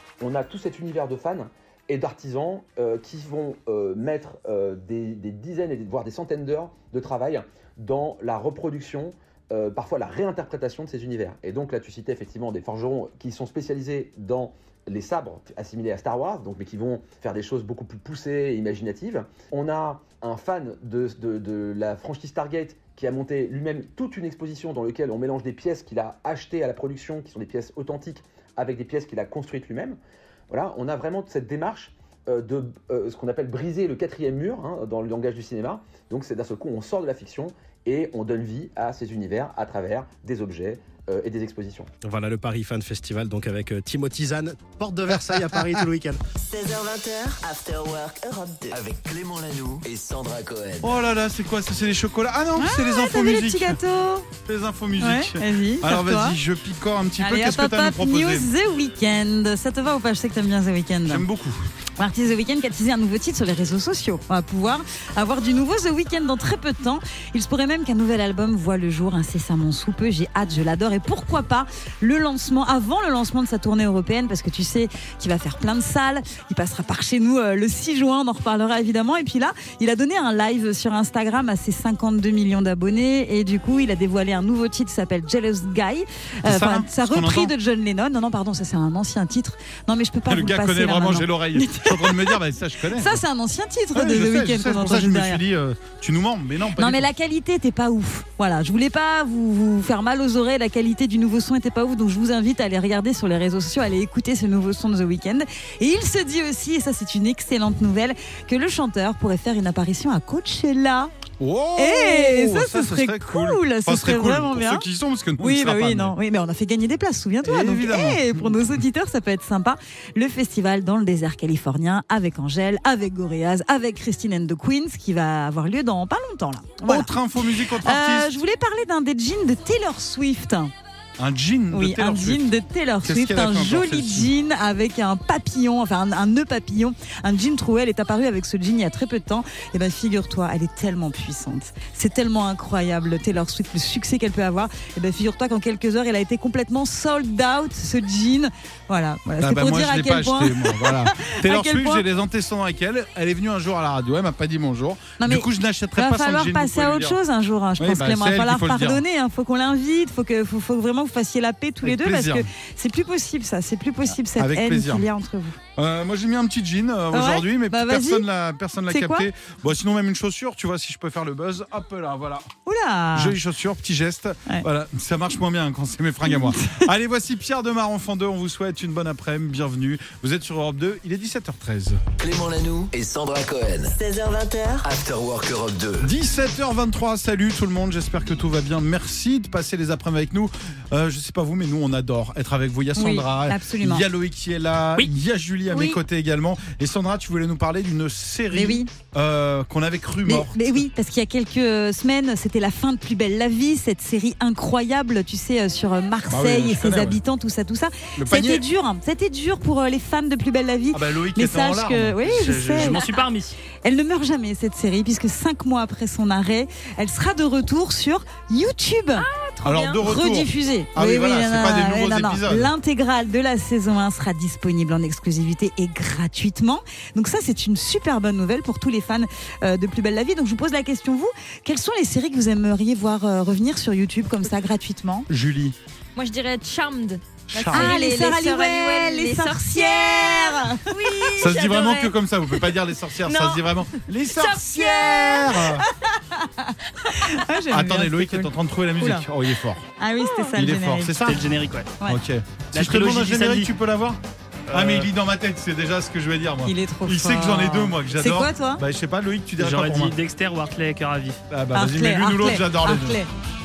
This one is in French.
On a tout cet univers de fans et d'artisans euh, qui vont euh, mettre euh, des, des dizaines, et des- voire des centaines d'heures de travail dans la reproduction, euh, parfois la réinterprétation de ces univers. Et donc là, tu citais effectivement des forgerons qui sont spécialisés dans les sabres assimilés à Star Wars, donc, mais qui vont faire des choses beaucoup plus poussées et imaginatives. On a un fan de, de- de la franchise Stargate qui a monté lui-même toute une exposition dans laquelle on mélange des pièces qu'il a achetées à la production, qui sont des pièces authentiques, avec des pièces qu'il a construites lui-même. Voilà, on a vraiment cette démarche euh, de euh, ce qu'on appelle briser le quatrième mur hein, dans le langage du cinéma. Donc c'est d'un seul coup, on sort de la fiction et on donne vie à ces univers à travers des objets, euh, et des expositions. Voilà le Paris Fan Festival, donc avec euh, Timothy Zahn, porte de Versailles à Paris tout le week-end. 16h20h, After Work Europe 2. Avec Clément Lanoux et Sandra Cohen. Oh là là, c'est quoi ça C'est les chocolats Ah non, Ah, c'est les infos T'as vu les petits musique. gâteaux Les infos Ouais, musique. vas-y. Alors sers-toi. vas-y, je picore un petit peu. Allez, Qu'est-ce que hop, t'as à nous hop, hop, News proposer The Weeknd. Ça te va ou pas Je sais que t'aimes bien The Weeknd. J'aime beaucoup. Artiste The Weeknd qui a teasé un nouveau titre sur les réseaux sociaux. On va pouvoir avoir du nouveau The Weeknd dans très peu de temps. Il se pourrait même qu'un nouvel album voit le jour incessamment sous peu. J'ai hâte, je l'adore. Et pourquoi pas le lancement, avant le lancement de sa tournée européenne, parce que tu sais qu'il va faire plein de salles. Il passera par chez nous euh, le 6 juin, on en reparlera évidemment. Et puis là, il a donné un live sur Instagram à ses 52 millions d'abonnés. Et du coup, il a dévoilé un nouveau titre qui s'appelle Jealous Guy. Euh, C'est ça, enfin, hein, sa ce qu'on reprise entend de John Lennon. Non, non, pardon, ça c'est un ancien titre. Non, mais je peux pas le vous gars passer connaît là, vraiment, maintenant. j'ai l'oreille. Je suis en train de me dire, bah, ça je connais. Ça, c'est un ancien titre Ouais, de Ah je The sais, je sais, Weeknd c'est qu'on pour ça entend que je me derrière. suis dit, euh, tu nous mens, mais non. Pas Non du mais tout. la qualité était pas ouf. Voilà, je voulais pas vous, vous faire mal aux oreilles, la qualité du nouveau son était pas ouf, donc je vous invite à aller regarder sur les réseaux sociaux, à aller écouter ce nouveau son de The Weeknd. Et il se dit aussi, et ça c'est une excellente nouvelle, que le chanteur pourrait faire une apparition à Coachella. Oh, Eh, ça, ce serait cool, ce Enfin, serait vraiment pour bien. Ceux qui y sont, parce que nous, on ne Oui, sera bah oui, pas, non. Oui, mais on a fait gagner des places, souviens-toi. Donc, Évidemment. eh, pour nos auditeurs, ça peut être sympa. Le festival dans le désert californien avec Angèle, avec Gorillaz, avec Christine and the Queens, qui va avoir lieu dans pas longtemps là. mais- Voilà. Autre info musique, autre Euh, artiste. je voulais parler d'un des jeans de Taylor Swift. Un jean oui, de Taylor un Swift. jean de Taylor Qu'est-ce Swift, qu'elle a un fait encore, joli celle-ci jean avec un papillon, enfin un, un nœud papillon. Un jean troué, elle est apparue avec ce jean il y a très peu de temps. Et ben figure-toi, elle est tellement puissante. C'est tellement incroyable Taylor Swift, le succès qu'elle peut avoir. Et ben figure-toi qu'en quelques heures, elle a été complètement sold out ce jean. Voilà, voilà. Ah c'est bah pour moi, dire je à l'ai quel pas point. acheté, moi, voilà. Taylor quel Swift, point- j'ai des antécédents avec elle. Elle est venue un jour à la radio, elle m'a pas dit bonjour. Non, mais du coup, je n'achèterai va pas son falloir jean. passer vous à pouvez autre lui dire. chose un jour, hein, je Oui, pense bah, Clément. c'est Il va elle qu'il falloir faut le dire. pardonner, hein, faut qu'on l'invite, faut que, faut, faut vraiment que vous fassiez la paix tous Avec les deux parce plaisir. que c'est plus possible ça, c'est plus possible cette Avec haine plaisir. qu'il y a entre vous. Euh, moi, j'ai mis un petit jean euh, ouais aujourd'hui, mais Bah, personne vas-y. l'a personne l'a C'est quoi capté. Bon, sinon même une chaussure, tu vois, si je peux faire le buzz, hop là, voilà. Oula Jolie chaussure, petit geste. Ah. Ouais. Voilà, ça marche moins bien quand c'est mes fringues à moi. Allez, voici Pierre Demar, enfant 2. On vous souhaite une bonne après-midi. Bienvenue. Vous êtes sur Europe 2. Il est 17h13. Clément Lanoux et Sandra Cohen. 16h20h, After Work Europe 2. 17h23. Salut tout le monde. J'espère que tout va bien. Merci de passer les après-midi avec nous. Euh, je sais pas vous, mais nous, on adore être avec vous. Il y a Oui, Sandra, absolument. il y a Loïc qui est là, il y a Julie à Oui. mes côtés également. Et Sandra, tu voulais nous parler d'une série Mais oui. euh, qu'on avait cru Mais, morte. mais oui, parce qu'il y a quelques euh, semaines, c'était la fin de Plus belle la vie, cette série incroyable, tu sais, euh, sur euh, Bah Marseille je et ses connais, ouais. habitants, tout ça, tout ça. Le C'était panier. dur, hein. c'était dur pour euh, les fans de Plus belle la vie. Ah bah Loïc Mais était en sache larmes. que, oui, je, Je- je- sais. je m'en suis pas remis. Elle ne meurt jamais cette série, puisque cinq mois après son arrêt, elle sera de retour sur YouTube, Alors de retour. rediffusée. Ah oui, voilà, c'est nanana, pas des oui, nouveaux nanana. épisodes. L'intégrale de la saison 1 sera disponible en exclusivité et gratuitement. Donc ça, c'est une super bonne nouvelle pour tous les fans euh, de Plus belle la vie. Donc je vous pose la question, vous, quelles sont les séries que vous aimeriez voir euh, revenir sur YouTube comme ça gratuitement Julie. Moi, je dirais Charmed. La Charmed. série Ah, les, Les sœurs Sœurs Halliwell, Halliwell, les, les sorcières. Oui, Ça se dit vraiment que j'adorais. comme ça, vous pouvez pas dire les sorcières, ça Non. se dit vraiment les Sorcières sorcières. Ah, Attendez, Loïc est en train de trouver la musique. Oula. Oh, il est fort. Ah oui, c'était ça il le est fort, générique. c'est ça C'était le générique, ouais. Ouais. Ok. La si je te demande un trilogie du générique, samedi. tu peux l'avoir Ah, Euh, mais il lit dans ma tête, c'est déjà ce que je vais dire moi. Il est trop Il sait que fort. j'en ai deux moi que C'est j'adore. quoi toi Bah, je sais pas, Loïc, tu dirais pas J'aurais pour moi. dit Dexter, Wartley, cœur à vif. Ah, bah, vas-y, Hartley, mais l'une ou l'autre, Hartley, j'adore les deux. Hartley.